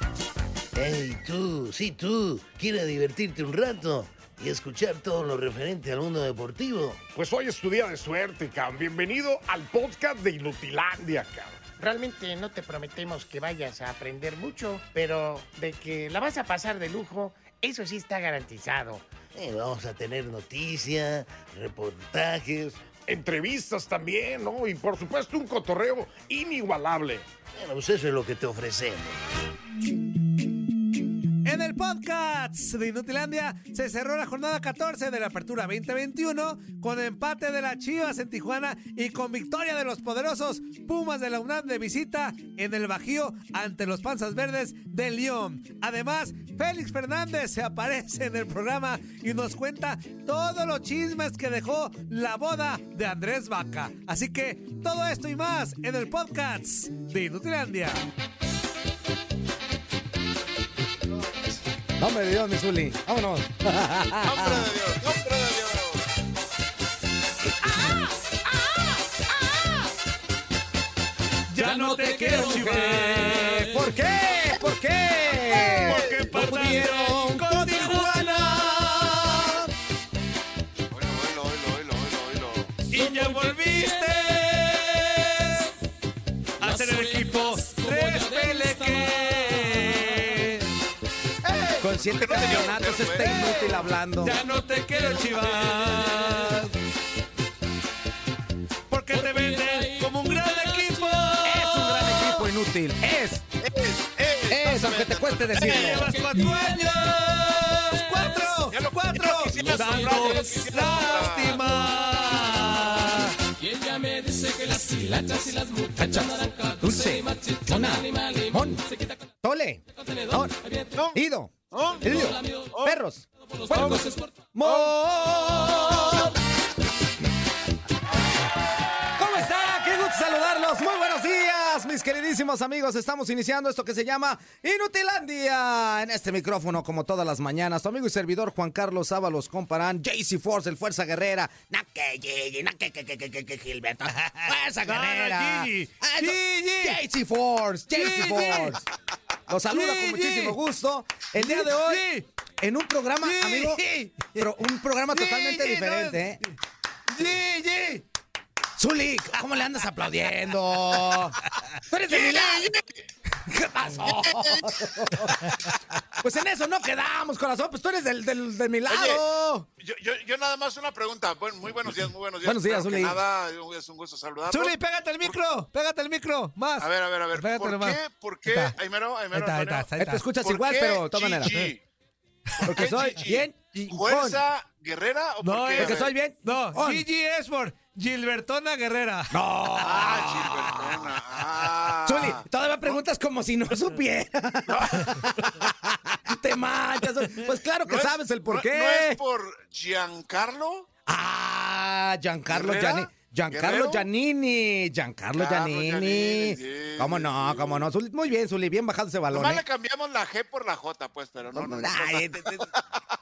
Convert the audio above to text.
Hey, tú, sí, tú, ¿quieres divertirte un rato y escuchar todo lo referente al mundo deportivo? Pues hoy es tu día de suerte, cabrón. Bienvenido al podcast de Inutilandia, cabrón. Realmente no te prometemos que vayas a aprender mucho, pero de que la vas a pasar de lujo, eso sí está garantizado. Eh, vamos a tener noticias, reportajes. Entrevistas también, ¿no? Y por supuesto un cotorreo inigualable. Bueno, pues eso es lo que te ofrecemos. En el podcast de Inutilandia se cerró la jornada 14 de la Apertura 2021 con empate de las Chivas en Tijuana y con victoria de los poderosos Pumas de la UNAM de visita en el Bajío ante los Panzas Verdes de León. Además, Félix Fernández se aparece en el programa y nos cuenta todos los chismes que dejó la boda de Andrés Vaca. Así que todo esto y más en el podcast de Inutilandia. Hombre de Dios, mi Zuli. Vámonos. ¡Hombre de Dios! ¡Hombre de Dios! Ya no te quiero Eh, ¿Por qué? ¿Por qué? Porque partieron con Tijuana Oilo, oilo, oilo, oilo, oilo, oilo. y ya volviste a ser el equipo tres peleques. Con siete campeonatos está inútil hablando. Ya no te quiero chivar. Porque te venden como un gran equipo. Es un gran equipo inútil. Es, ¡Eh! es, aunque te cueste Ya decirlo. llevas cuatro años. Pues Cuatro, Ya lo- cuatro. ya lo quisieras, ya lo Dando quisieras. lástima. Dulce. Mona. Mon. Tole. No. Ido. Ilio. Perros. Puercos. Mon. ¿Cómo está? Qué gusto saludarlos. Muy buenos días, mis queridísimos amigos. Estamos iniciando esto que se llama Inutilandia. En este micrófono, como todas las mañanas, tu amigo y servidor Juan Carlos Ábalos comparán JC Force, el Fuerza Guerrera. Na que Gigi, na que, que, que, que, que, que Gilberto. Fuerza No, no, Guerrera. Gigi. Ah, eso- Gigi. JC Force, JC Gigi. Force. Los saluda con Gigi. muchísimo gusto. El día de hoy, Gigi. en un programa, Gigi. amigo, pero un programa totalmente Gigi, no. diferente, ¿eh? Gigi. Zulik, ah, ¿cómo le andas aplaudiendo? ¡Tú eres de Milán! ¿Qué pasó? Pues en eso no quedamos, corazón. Pues tú eres del, del, de mi lado. Yo, yo, yo nada más una pregunta. Bueno, muy buenos días, muy buenos días. Buenos días, Primero que Zuli. nada, es un gusto saludarlos. Zuli, pégate el micro, pégate el micro, más. A ver, a ver, a ver. Pégate ¿Por nomás. qué? ¿Por qué? Ahí está. Aymero, Ahí Aymero, está, ahí Antonio, está, ahí Te está. escuchas ¿por igual, qué pero de todas maneras. Gigi? ¿Por Porque qué soy Gigi? bien chingón. ¿Fuerza guerrera o por No, qué? A es- Porque ver. soy bien. No, chingón. Gigi es por Gilbertona Guerrera. No. Ah, Gilbertona. Ah. Zuli, todavía preguntas como si no supiera. Te manchas. Zuli. Pues claro que ¿No es- sabes el por no- qué. ¿No es por Giancarlo? Ah, Giancarlo ¿Herrera? Giannini. Giancarlo ¿Guerrero? Giannini. Giancarlo Giancarlo Giannini. Giannini, sí, ¿Cómo no? sí. Pues ¿Cómo no? Zuli, Muy bien, Zuli, bien bajado ese balón. Nomás ¿eh? le cambiamos la G por la J, pues, pero no. No, no, Ay, te- te-